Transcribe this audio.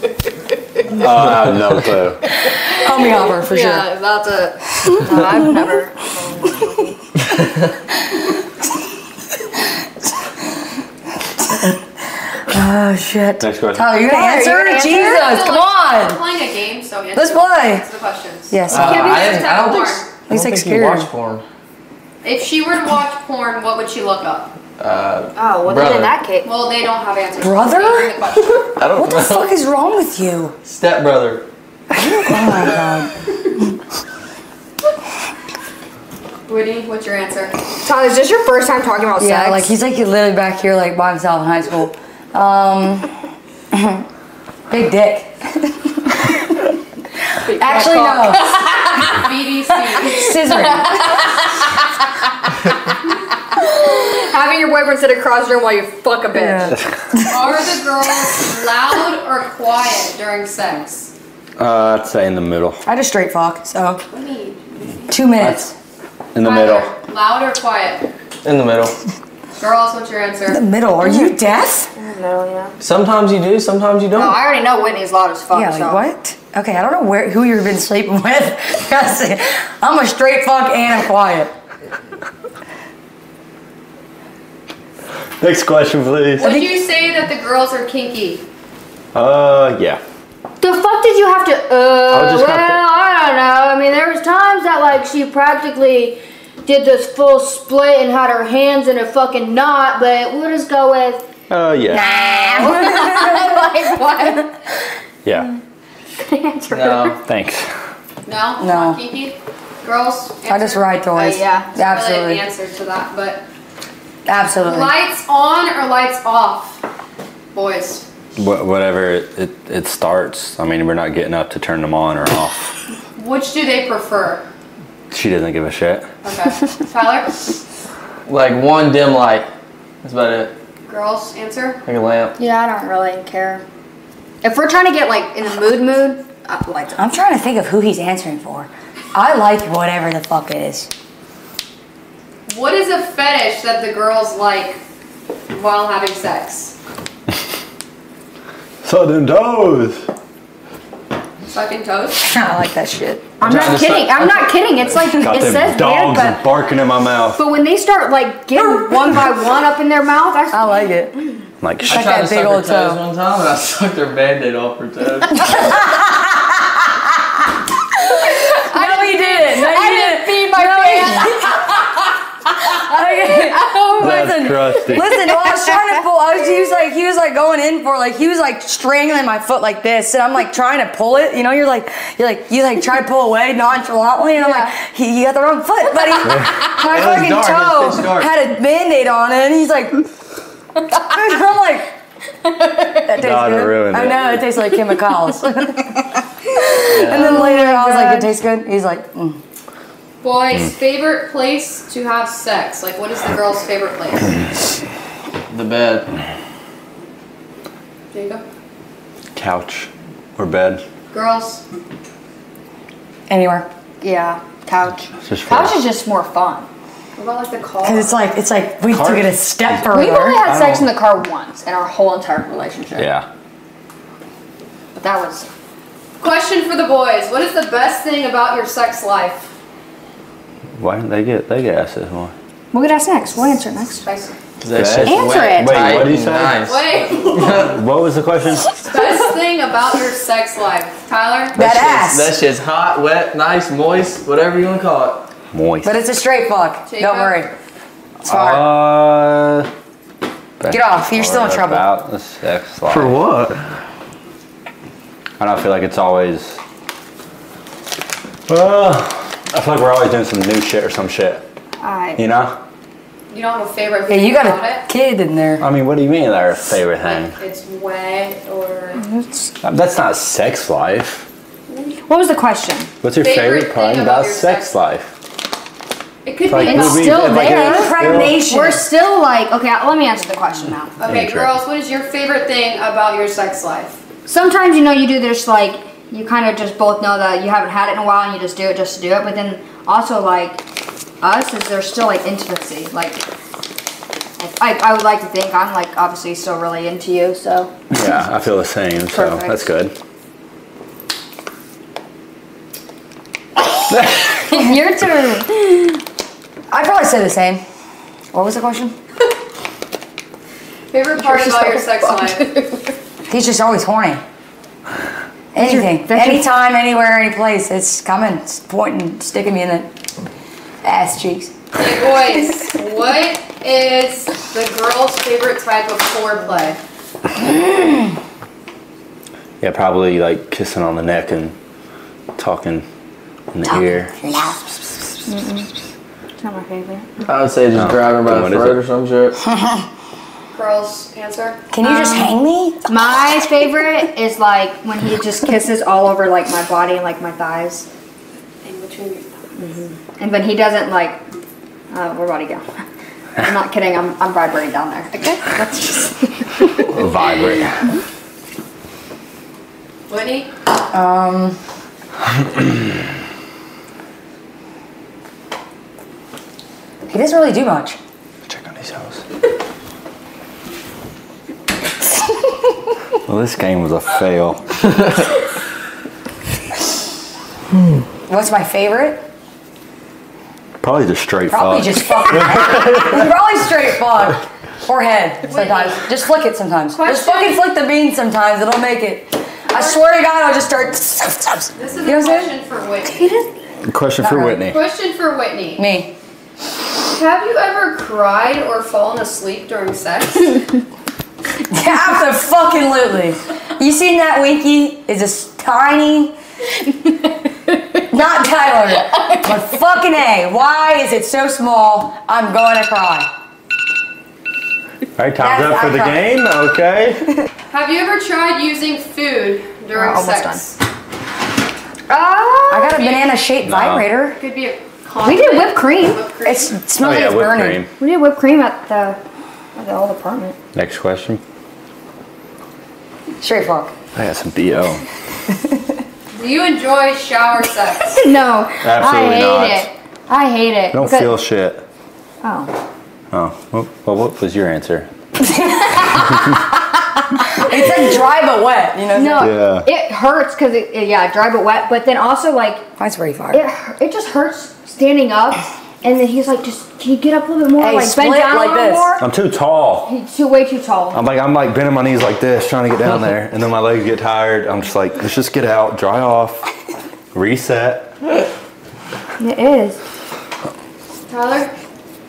Oh, I have no clue. Homie hopper for sure. Yeah, that's it. No, I've never. Oh shit. Next question. Tyler, you gonna answer? you gonna answer? Jesus, So, come like, We're on. playing a game, so answer. Let's play. Answer the questions. Yes. Uh, Can't be I, didn't, I don't of think, porn. He's don't like think you scared. watch porn. If she were to watch porn, what would she look up? Uh, Oh, well, then Brother. in that case. Well, they don't have answers. Brother? Answer the question. I don't What the fuck is wrong with you? Stepbrother. Oh my god. Whitney, what's your answer? Tyler, is this your first time talking about Yeah, sex? like he's like literally back here like by himself in high school. Um, big dick. Actually, no. BDC. Scissoring. Having your boyfriend sit across the room while you fuck a bitch. Are the girls loud or quiet during sex? Uh, I'd say in the middle. I just straight fuck, so What do you mean? two minutes. In the Tyler, middle. Loud or quiet? In the middle. Girls, what's your answer? The middle. Are you deaf? No, yeah. Sometimes you do, sometimes you don't. No, I already know Whitney's loud as fuck. Yeah, so. like what? Okay, I don't know where who you've been sleeping with. I'm a straight fuck and I'm quiet. Next question, please. Would you say that the girls are kinky? Uh, yeah. The fuck did you have to? Uh, I just well, have to- I don't know. I mean, there was times that like she practically did this full split and had her hands in a fucking knot, but we'll just go with. Uh, yeah. like what? Yeah. No. Thanks. No? No. Not kinky? Girls? I just answer? ride toys. Uh, yeah. Really absolutely, an answer to that, but absolutely. lights on or lights off? Boys. Wh- whatever it, it, it starts. I mean, we're not getting up to turn them on or off. Which do they prefer? She doesn't give a shit. Okay. Tyler? Like one dim light. That's about it. Girls answer? Like a lamp. Yeah, I don't really care. If we're trying to get like in the mood, mood, uh, lights on. I'm trying to think of who he's answering for. I like whatever the fuck it is. What is a fetish that the girls like while having sex? Southern toes. Sucking toes? I like that shit. I'm not to kidding. I'm not kidding. It's like Got it them says weird, dogs but barking in my mouth. but when they start like getting one by one up in their mouth, I I like it. Like, I sh- Like tried that to big suck her old toes toe. one time and I sucked her band-aid off her toes. No, he didn't. No, he didn't. feed my Okay. that's Listen, crusty. listen. Well, I was trying to pull. I was. He was like. He was like going in for like. He was like strangling my foot like this, and I'm like trying to pull it. You know, you're like, you're like, you like try to pull away nonchalantly, and I'm like, he, you got the wrong foot, buddy. my fucking dark, toe had a band-aid on it, and he's like, and I'm like. That tastes God, it good. ruined I it. know it tastes like chemicals. and then later I was like, it tastes good. He's like, mm. Boys, mm. favorite place to have sex? Like, what is the girl's favorite place? the bed. Jacob? Couch or bed. Girls? anywhere. Yeah, couch. It's just Couch is just more fun. What about like the car? Cause it's like it's like we took it a step further. We've only had sex in the car once in our whole entire relationship. Yeah. But that was Question for the boys. What is the best thing about your sex life? Why didn't they get they get asked this one? We'll get asked next. We'll answer it next. Spicy. That Answer wet, it. Wait, what'd he and say? Nice. Wait. What was the question? best thing about your sex life, Tyler? that shit's- ass. That shit's hot, wet, nice, moist, whatever you want to call it. Moist. but it's a straight fuck. Jacob? Don't worry. It's hard. Uh, Get off, you're still in trouble. About the sex life. For what? I don't feel like it's always. Uh, I feel like we're always doing some new shit or some shit. Alright. You know? You don't have a favorite yeah, you got about a it? kid in there. I mean, what do you mean our favorite Like, thing? it's wet or Uh, That's not sex life. What was the question? What's your Favorite favorite, part about about sex sex- life? it could Like, be would about we- still if, like, there. you're- Impregnation. We're still like, okay, let me answer the question now. Okay, girls, what is your favorite thing about your sex life? Sometimes, you know, you do this like, you kind of just both know that you haven't had it in a while and you just do it just to do it. But then also, like, us, is there's still like intimacy. Like, I, I would like to think I'm like obviously still really into you, so. Yeah, I feel the same, so Perfect. that's good. Your turn. I'd probably say the same. What was the question? Favorite part about your sex life? He's just always horny. Anything, your- anytime, anywhere, any place. It's coming, it's pointing, sticking me in the ass cheeks. Hey boys, what is the girl's favorite type of foreplay? Yeah, probably like kissing on the neck and talking in the ear. That's not my favorite. I would say just Oh, grab her by the what is throat or some shit. Girls, answer. Can you just hang me? My favorite is like when he just kisses all over like my body and like my thighs. In between your And when he doesn't like, uh, where about to go? I'm not kidding. I'm, I'm vibrating down there. Okay, that's just. Vibrate. Whitney? Um. he doesn't really do much. Check on his house. Well, this game was a fail. What's my favorite? Probably just straight Probably fuck. just fucking head. Probably straight fuck. Or head sometimes. Just flick it sometimes. Just fucking flick the bean sometimes. It'll make it. I swear to God, I'll just start. This is You know a what I'm saying? question for Whitney. Question for really. Whitney. Question for Whitney. Me. Have you ever cried or fallen asleep during sex? Absolutely. You seen that Winky? Is a tiny. Not Tyler, but fucking A. Why is it so small? I'm going to cry. All right, time's That's up for the not game. Okay. Have you ever tried using food during We're almost sex? I got a oh, banana shaped No. vibrator. Could be a We did whipped cream. whipped cream. It's, it Oh smells like it's whipped burning. cream. We did whipped cream at the at the old apartment. Next question. Straight fuck. I got some bo. Do you enjoy shower sex? No, Absolutely I hate not. it. I hate it. I don't because- feel shit. Oh. Oh, well, well, what was your answer? It's like dry but wet, you know? No, Yeah. it hurts because it, it- yeah, dry but wet. But then also like Mine's pretty far. it, hu- it just hurts standing up. And then he's like, just can you get up a little bit more? Hey, like bend split down like this. more. I'm too tall. He's too way too tall. I'm like I'm like bending my knees like this, trying to get down there, and then my legs get tired. I'm just like, let's just get out, dry off, reset. It is. Tyler?